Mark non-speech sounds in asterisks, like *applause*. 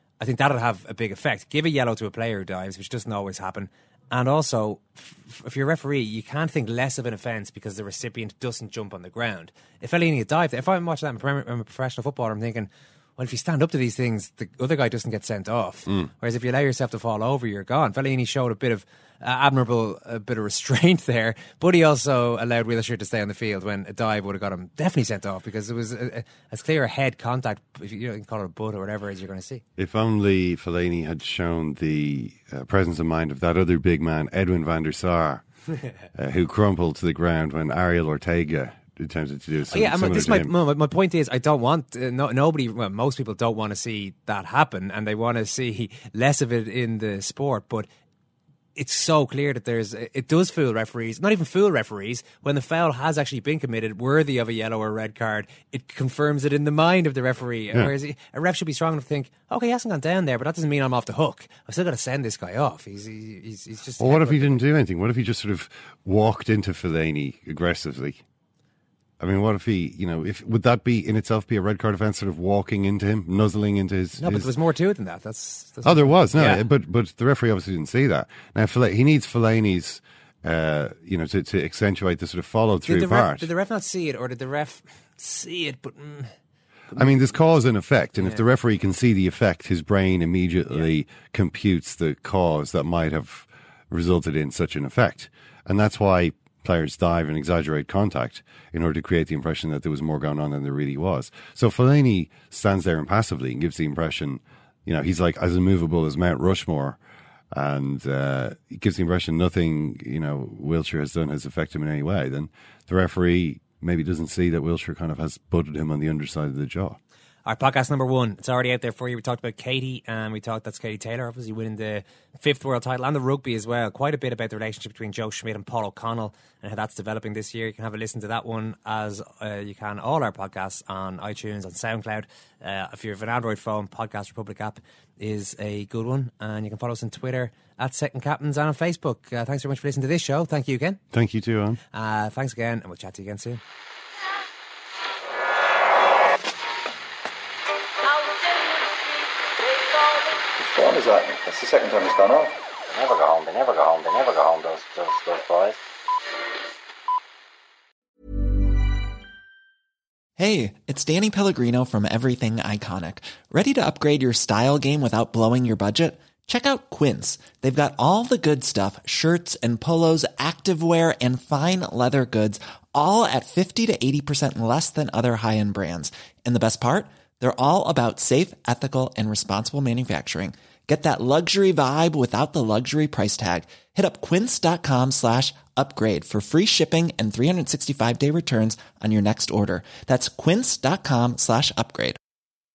I think that'll have a big effect. Give a yellow to a player who dives, which doesn't always happen. And also, if you're a referee, you can't think less of an offence because the recipient doesn't jump on the ground. If Fellaini had dived, if I'm watching that, I'm a professional footballer, I'm thinking, well, if you stand up to these things, the other guy doesn't get sent off. Mm. Whereas if you allow yourself to fall over, you're gone. Fellaini showed a bit of uh, admirable, a bit of restraint *laughs* there, but he also allowed Wilshere to stay on the field when a dive would have got him definitely sent off because it was a, a, as clear a head contact, if you, you, know, you can call it a butt or whatever, as you're going to see. If only Fellaini had shown the uh, presence of mind of that other big man, Edwin van der Sar, *laughs* uh, who crumpled to the ground when Ariel Ortega attempted to do. Some, yeah, I mean, this my, my point is, I don't want uh, no, nobody. Well, most people don't want to see that happen, and they want to see *laughs* less of it in the sport. But it's so clear that there's it does fool referees, not even fool referees. When the foul has actually been committed, worthy of a yellow or red card, it confirms it in the mind of the referee. Yeah. Whereas a ref should be strong enough to think, okay, he hasn't gone down there, but that doesn't mean I'm off the hook. I've still got to send this guy off. He's he's, he's just. Well, what if he didn't do anything? What if he just sort of walked into Fellaini aggressively? I mean, what if he, you know, if would that be in itself be a red card offence, sort of walking into him, nuzzling into his? No, his... but there was more to it than that. That's, that's oh, there was no, yeah. but but the referee obviously didn't see that. Now, he needs Fellaini's, uh, you know, to, to accentuate the sort of follow through part. Ref, did the ref not see it, or did the ref see it? But mm, I mean, there's cause and effect, and yeah. if the referee can see the effect, his brain immediately yeah. computes the cause that might have resulted in such an effect, and that's why players dive and exaggerate contact in order to create the impression that there was more going on than there really was. So Fellaini stands there impassively and gives the impression, you know, he's like as immovable as Mount Rushmore. And uh, gives the impression nothing, you know, Wilshere has done has affected him in any way. Then the referee maybe doesn't see that Wilshere kind of has butted him on the underside of the jaw. Our podcast number one, it's already out there for you. We talked about Katie, and we talked that's Katie Taylor, obviously winning the fifth world title and the rugby as well. Quite a bit about the relationship between Joe Schmidt and Paul O'Connell and how that's developing this year. You can have a listen to that one as uh, you can all our podcasts on iTunes, on SoundCloud. Uh, if you have an Android phone, Podcast Republic app is a good one, and you can follow us on Twitter at Second Captains and on Facebook. Uh, thanks very much for listening to this show. Thank you again. Thank you too, Anne. Uh, thanks again, and we'll chat to you again soon. Is that? That's the second time it's gone off. They never go home. They never go home. They never go home. Those those those boys. Hey, it's Danny Pellegrino from Everything Iconic. Ready to upgrade your style game without blowing your budget? check out Quince. They've got all the good stuff shirts and polos, activewear, and fine leather goods, all at 50 to 80% less than other high end brands. And the best part? They're all about safe, ethical, and responsible manufacturing. Get that luxury vibe without the luxury price tag. Hit up quince.com slash upgrade for free shipping and 365 day returns on your next order. That's quince.com slash upgrade.